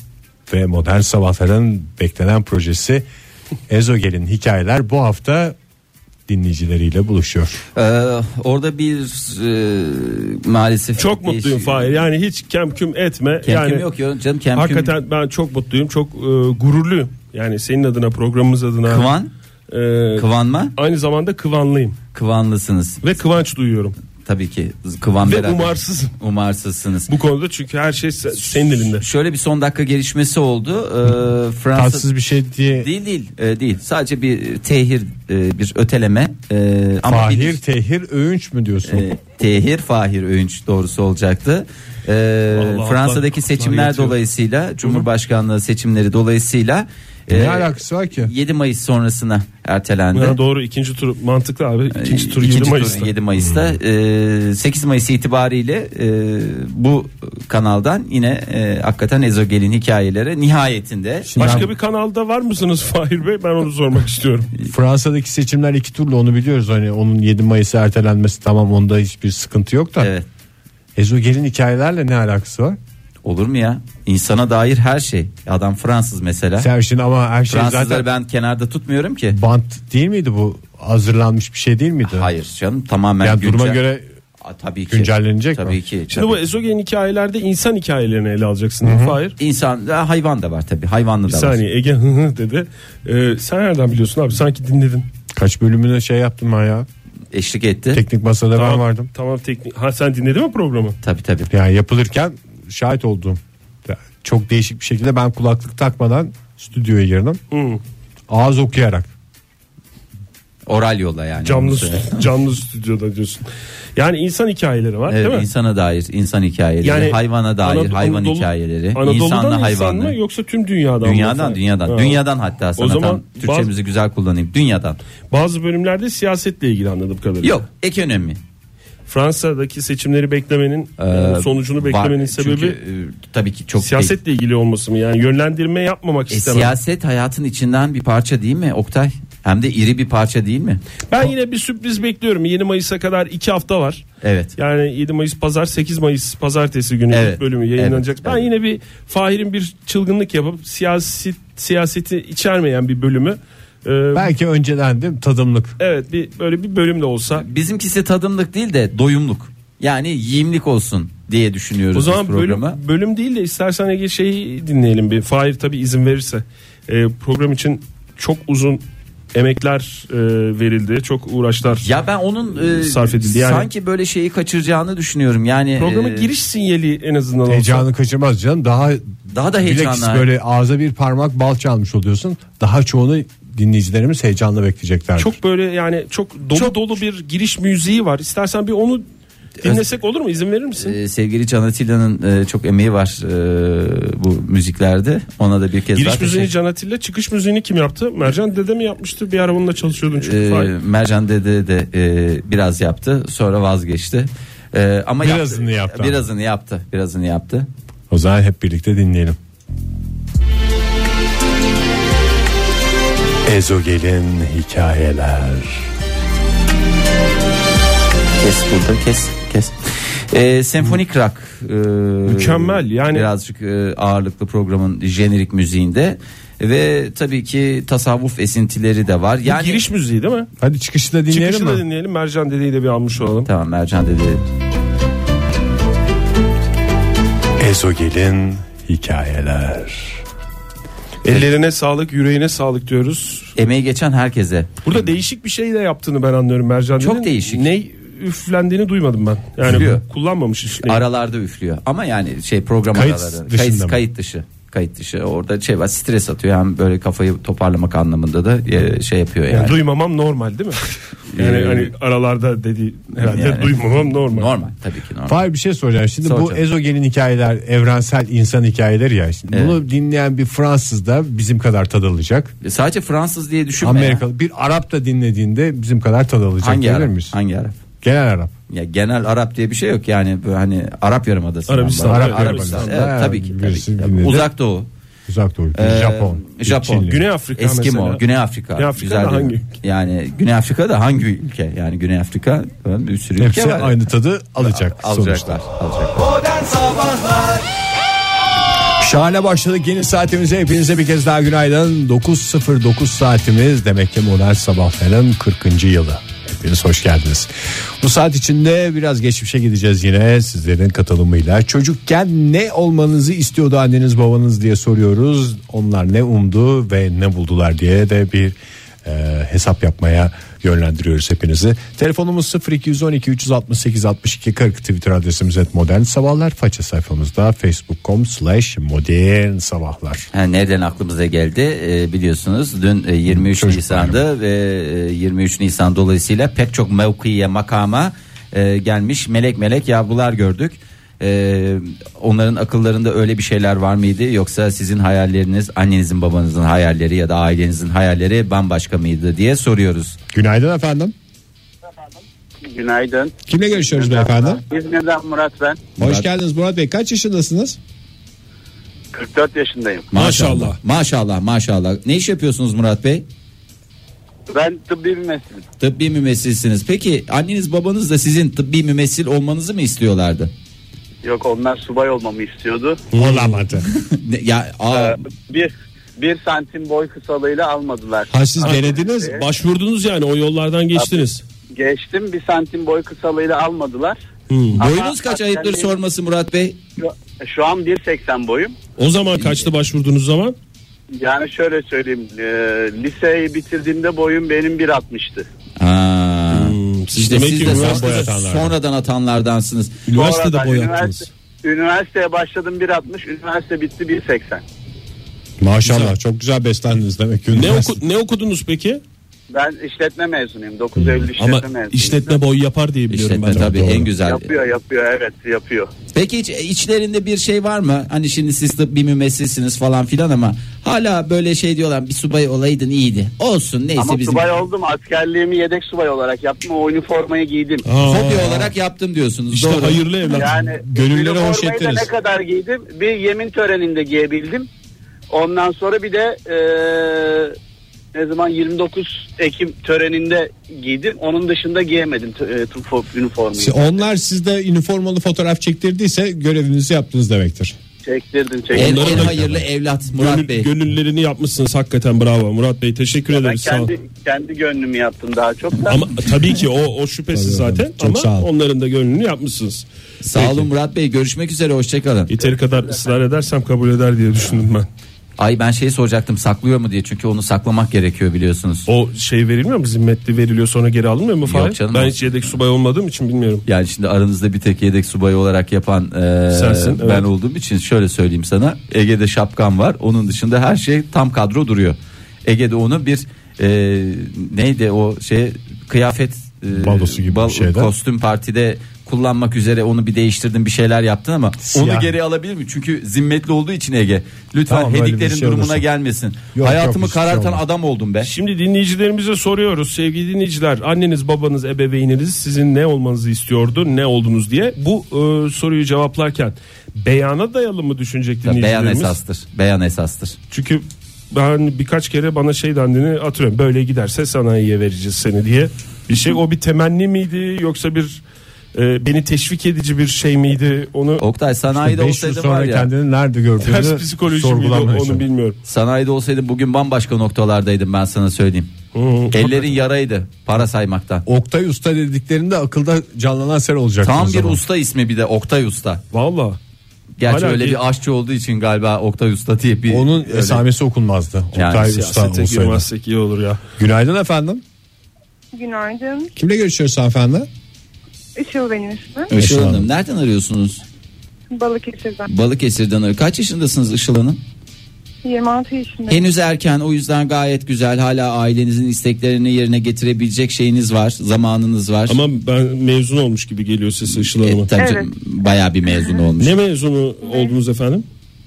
ve Modern Sabahlar'ın beklenen projesi Ezogel'in hikayeler bu hafta dinleyicileriyle buluşuyor. Ee, orada bir e, maalesef Çok mutluyum değiş- Fahir. Yani hiç kemküm etme. Kemküm yani yok ya canım kemküm. hakikaten ben çok mutluyum. Çok e, gururluyum. Yani senin adına programımız adına. Kıvan, E, kıvanma, Aynı zamanda kıvanlıyım kıvanlısınız ve kıvanç duyuyorum tabii ki. Kıvan ve beraber. umarsızım Umarsızsınız. bu konuda çünkü her şey se- senin elinde. Şöyle bir son dakika gelişmesi oldu. Ee, Fransa Tatsız bir şey diye değil değil e, değil. Sadece bir tehir e, bir öteleme. E, ama Fahir bilir- Tehir Öğünç mü diyorsun? E, tehir Fahir Öğünç doğrusu olacaktı. E, Allah, Fransa'daki Allah seçimler yetiyor. dolayısıyla Cumhurbaşkanlığı seçimleri dolayısıyla ne e, alakası var ki? 7 Mayıs sonrasına ertelendi. Ya doğru ikinci tur mantıklı abi. İkinci tur 7 İkinci Mayıs'ta. 7 Mayıs'ta. Hmm. Ee, 8 Mayıs itibariyle e, bu kanaldan yine e, hakikaten Ezogel'in hikayeleri nihayetinde Şimdi ben- Başka bir kanalda var mısınız Fahir Bey? Ben onu sormak istiyorum. Fransa'daki seçimler iki turlu onu biliyoruz hani onun 7 Mayıs'a ertelenmesi tamam onda hiçbir sıkıntı yok da evet Ezogel'in hikayelerle ne alakası var? olur mu ya? İnsana dair her şey. Adam Fransız mesela. Sen şimdi ama her şey Fransızları zaten ben kenarda tutmuyorum ki. bant değil miydi bu hazırlanmış bir şey değil miydi? Hayır canım tamamen Yani duruma güncel- göre Aa, tabii ki. güncellenecek tabii mi? ki. Şimdi tabii. bu ezogen hikayelerde insan hikayelerini ele alacaksın değil mi Fahir? İnsan da hayvan da var tabii. Hayvanlı Bir da var. saniye Ege hı hı dedi. Ee, sen nereden biliyorsun abi? Sanki dinledin. Kaç bölümüne şey yaptım ben ya Eşlik etti. teknik masada ben vardım. Tamam teknik. Ha sen dinledin mi programı? Tabii tabii. Yani yapılırken şahit olduğum Ya çok değişik bir şekilde ben kulaklık takmadan stüdyoya girdim. Hı. Ağız okuyarak. Oral yolla yani. Canlı Onu söyle. canlı stüdyoda diyorsun. Yani insan hikayeleri var değil Evet, mi? insana dair insan hikayeleri, hayvana dair Anadolu- hayvan Anadolu- hikayeleri, Anadolu'dan insanla insan hayvanlı. mı yoksa tüm dünyadan mı? Dünyadan, dünyadan. Ha. Dünyadan hatta sana zaman tam Türkçemizi güzel kullanayım. Dünyadan. Bazı bölümlerde siyasetle ilgili anladığım kadarıyla. Yok, ekonomi. Fransa'daki seçimleri beklemenin e, Ee, sonucunu var. beklemenin Çünkü, sebebi e, tabii ki çok siyasetle ilgili olması mı? Yani yönlendirme yapmamak E, istemem. siyaset hayatın içinden bir parça değil mi Oktay? Hem de iri bir parça değil mi? ben yine bir sürpriz bekliyorum. 7 Mayıs'a kadar 2 hafta var. Evet. Yani 7 Mayıs pazar 8 Mayıs pazartesi günü Evet. ilk bölümü yayınlanacak. Evet, Ben evet. yine bir Fahir'in bir çılgınlık yapıp siyaset siyaseti içermeyen bir bölümü e, Belki önceden değil mi? tadımlık. evet bir böyle bir bölüm de olsa Bizimkisi tadımlık değil de doyumluk. Yani yiyimlik olsun diye düşünüyoruz O zaman biz bölüm, programı. bölüm değil de istersen Ege şeyi dinleyelim bir. Fahir tabi izin verirse. Ee, program için çok uzun emekler e, verildi. Çok uğraşlar. Ya ben onun e, Sarf edildi yani. sanki böyle şeyi kaçıracağını düşünüyorum. Yani Programa e, giriş sinyali en azından olsa. Heyecanı kaçırmaz canım. Daha Daha da bilakis heyecanlı. böyle ağza bir parmak bal çalmış oluyorsun. Daha çoğunu dinleyicilerimiz heyecanla bekleyecekler. Çok böyle yani çok dolu dolu bir giriş müziği var. İstersen bir onu dinlesek olur mu? İzin verir misin? Ee, sevgili Can Atilla'nın e, çok emeği var e, bu müziklerde. Ona da bir kez daha giriş müziğini teşekkür- Can Atilla, çıkış müziğini kim yaptı? Mercan dede mi yapmıştı? Bir ara onunla çalışıyordun çünkü. Ee, Fahir. Mercan Dede de e, biraz yaptı. Sonra vazgeçti. Ee, ama Birazını yaptı. Birazını yaptı. Birazını yaptı. O zaman hep birlikte dinleyelim. Ezogel'in hikayeler. Kes burada kes kes. Ee, senfonik rock e, Mükemmel, yani- birazcık e, ağırlıklı programın jenerik müziğinde ve tabii ki tasavvuf esintileri de var. Yani Giriş müziği değil mi? Hadi çıkışı da dinleyelim Çıkışı da mi? dinleyelim. Mercan dedeyi de bir almış olalım. tamam Mercan Dede Ezogel'in hikayeler. Ellerine sağlık, yüreğine sağlık diyoruz. emeği geçen herkese Burada değişik bir şey de yaptığını ben anlıyorum Mercan. Çok Dede'nin. değişik. Ne üflendiğini duymadım ben. Yani Üflüyor. kullanmamış hiç. neyi. aralarda üflüyor. Ama yani şey program Kayıt araları. dışında kayıt, mı? kayıt dışı. Kayıt dışı. Orada şey var stres atıyor. Hem böyle kafayı toparlamak anlamında da e, şey yapıyor yani. Yani duymamam normal değil mi? yani Ee, hani aralarda dedi herhalde yani- duymamam normal. normal tabii ki normal. Fahir bir şey soracağım. Şimdi Sor bu canım. ezogelin hikayeler evrensel insan hikayeleri ya. Şimdi Evet. Bunu dinleyen bir Fransız da bizim kadar tad alacak. E, Sadece Fransız diye düşünme. ya. Amerikalı bir Arap da dinlediğinde bizim kadar tad alacak. Hangi Bilir Arap? miyiz? Hangi Arap? Genel Arap. Ya genel Arap diye bir şey yok yani böyle hani Arap Yarımadası. Arabistan, Arap, evet, Arabistan. Arabistan. Evet, tabii ki. Tabii Birisi ki. dinledi. Uzak Doğu. Uzak Doğu, Ee, Japon, Japon. Çinli. Güney Afrika Eskimo, mesela. Güney Afrika. Güney Afrika'da Güzel hangi bir- Yani Güney Afrika'da hangi ülke? Yani Güney Afrika e, bir sürü Hepsi ülke var. aynı tadı alacak sonuçta. Alacaklar, alacaklar. Şahane başladık yeni saatimize hepinize bir kez daha günaydın 9.09 saatimiz demek ki modern sabahların 40. yılı Hepiniz hoş geldiniz Bu saat içinde biraz geçmişe gideceğiz yine sizlerin katılımıyla Çocukken ne olmanızı istiyordu anneniz babanız diye soruyoruz Onlar ne umdu ve ne buldular diye de bir e, hesap yapmaya yönlendiriyoruz hepinizi. Telefonumuz 0212 368 62 40 Twitter adresimiz et modern sabahlar. Faça sayfamızda facebook.com slash modern sabahlar. Ha, nereden aklımıza geldi Ee, biliyorsunuz dün e, 23 Çocuk Nisan'da ve e, 23 Nisan dolayısıyla pek çok mevkiye makama e, gelmiş melek melek yavrular gördük. Ee, onların akıllarında öyle bir şeyler var mıydı yoksa sizin hayalleriniz annenizin babanızın hayalleri ya da ailenizin hayalleri bambaşka mıydı diye soruyoruz. Günaydın efendim. Günaydın. Kimle görüşüyoruz beyefendi? İzmir'den Murat ben. Hoş geldiniz Murat Bey. Kaç yaşındasınız? 44 yaşındayım. Maşallah. Maşallah maşallah. Ne iş yapıyorsunuz Murat Bey? Ben tıbbi bir mesliyim. Tıbbi mümessilsiniz. Peki anneniz babanız da sizin tıbbi mümessil olmanızı mı istiyorlardı? Yok onlar subay olmamı istiyordu. Olamadı. Ne- ya aa, Ee, bir bir santim boy kısalığıyla almadılar. Ha siz denediniz. Ee, Başvurdunuz yani o yollardan geçtiniz. Geçtim bir santim boy kısalığıyla almadılar. Ama boyunuz kaç ayıptır hakikaten sorması Murat Bey? Şu, şu an 1.80 boyum. O zaman kaçtı başvurduğunuz zaman? Yani şöyle söyleyeyim. e, liseyi bitirdiğimde boyum benim 1.60'tı. Ha. Hmm, siz İşte demek siz ki de üniversitede sonradan, atanlar. sonradan atanlardansınız. Üniversitede Sonradan boy üniversite- attınız. Üniversiteye başladım 1.60, üniversite bitti 1.80. Maşallah Güzel. çok güzel beslendiniz demek ki. Ne, Üniversite- oku- ne okudunuz peki? Ben işletme mezunuyum. 9 Eylül işletme Ama mezunuyum. işletme boy yapar diye biliyorum İşletme ben. tabii Doğru. en güzel. Yapıyor yapıyor evet yapıyor. Peki hiç e, içlerinde bir şey var mı? Hani şimdi siz tıbbi mümessilsiniz falan filan ama hala böyle şey diyorlar bir subay olaydın iyiydi. Olsun neyse Ama bizim. subay oldum askerliğimi yedek subay olarak yaptım o üniformayı giydim. Hobi Aa, olarak yaptım diyorsunuz. İşte Doğru. hayırlı evlat. Yani gönüllere hoş üniformayı da ettiniz. ne kadar giydim bir yemin töreninde giyebildim. Ondan sonra bir de eee, ne zaman 29 Ekim töreninde giydim. Onun dışında giyemedim t- e, tufo- üniformayı. Si- Onlar sizde üniformalı fotoğraf çektirdiyse görevinizi yaptınız demektir. Çektirdim En, çektirdim. Onların en da- hayırlı evlat Murat Gönül, Bey. gönüllerini yapmışsınız hakikaten bravo Murat Bey teşekkür Ben ederiz sağ olun. kendi, kendi gönlümü yaptım daha çok da. Ama tabii ki o, o şüphesiz Tabii efendim, zaten çok sağ ama olun. onların da gönlünü yapmışsınız. Sağ olun Murat Bey görüşmek üzere hoşçakalın. Yeteri kadar ısrar edersem kabul eder diye düşündüm ben. Ay ben şeyi soracaktım saklıyor mu diye çünkü onu saklamak gerekiyor biliyorsunuz. O şey verilmiyor mu zimmetli veriliyor sonra geri alınmıyor mu falan? canım. ben hiç yedek subay olmadığım için bilmiyorum. Yani şimdi aranızda bir tek yedek subayı olarak yapan e, Sensin, evet. ben olduğum için şöyle söyleyeyim sana. Ege'de şapkan var. Onun dışında her şey tam kadro duruyor. Ege'de onu bir e, neydi o şey kıyafet e, Balosu gibi bir şeyden. kostüm partide kullanmak üzere onu bir değiştirdin bir şeyler yaptın ama Siyah. onu geri alabilir mi? Çünkü zimmetli olduğu için Ege. Lütfen Tamam, öyle bir hediklerin şey durumuna olursa. gelmesin. yok, Hayatımı hiçbir şey karartan olmaz. adam oldum be. Şimdi dinleyicilerimize soruyoruz sevgili dinleyiciler anneniz babanız ebeveyniniz sizin ne olmanızı istiyordu ne oldunuz diye bu e, soruyu cevaplarken beyana dayalı mı düşünecek Beyan dinleyicilerimiz? esastır. Beyan esastır. Çünkü ben birkaç kere bana şey dendiğini atıyorum böyle giderse sanayiye vereceğiz seni diye bir şey o bir temenni miydi yoksa bir e, beni teşvik edici bir şey miydi onu Oktay sanayide Beş yıl olsaydım var sonra ya. kendini nerede gördüğünü ters psikoloji miydi sorgulamaya onu çalışıyorum. bilmiyorum. Sanayide olsaydım bugün bambaşka noktalardaydım ben sana söyleyeyim. Ellerin yaraydı para saymaktan. Oktay Usta dediklerinde akılda canlanan sen olacak. Tam o bir zaman. usta ismi bir de Oktay Usta. Valla Gerçi Hala öyle değil. bir aşçı olduğu için galiba Oktay Usta diye bir Onun öyle- esamesi okunmazdı. Yani Oktay Usta siyasete olsaydı. girmezsek iyi olur ya. Günaydın efendim. Günaydın. Kimle görüşüyoruz hanımefendi? Işıl benim ismim. Işıl Işıl Hanım Hanım. nereden arıyorsunuz? Balıkesir'den. Balıkesir'den arıyor. Kaç yaşındasınız Işıl Hanım? 26 yaşındayım. Henüz erken o yüzden gayet güzel. Hala ailenizin isteklerini yerine getirebilecek şeyiniz var. Zamanınız var. Ama ben mezun olmuş gibi geliyor sesi Işıl Hanım'a. E, tabii Evet. canım, bayağı bir mezun olmuş. Ne mezunu oldunuz efendim?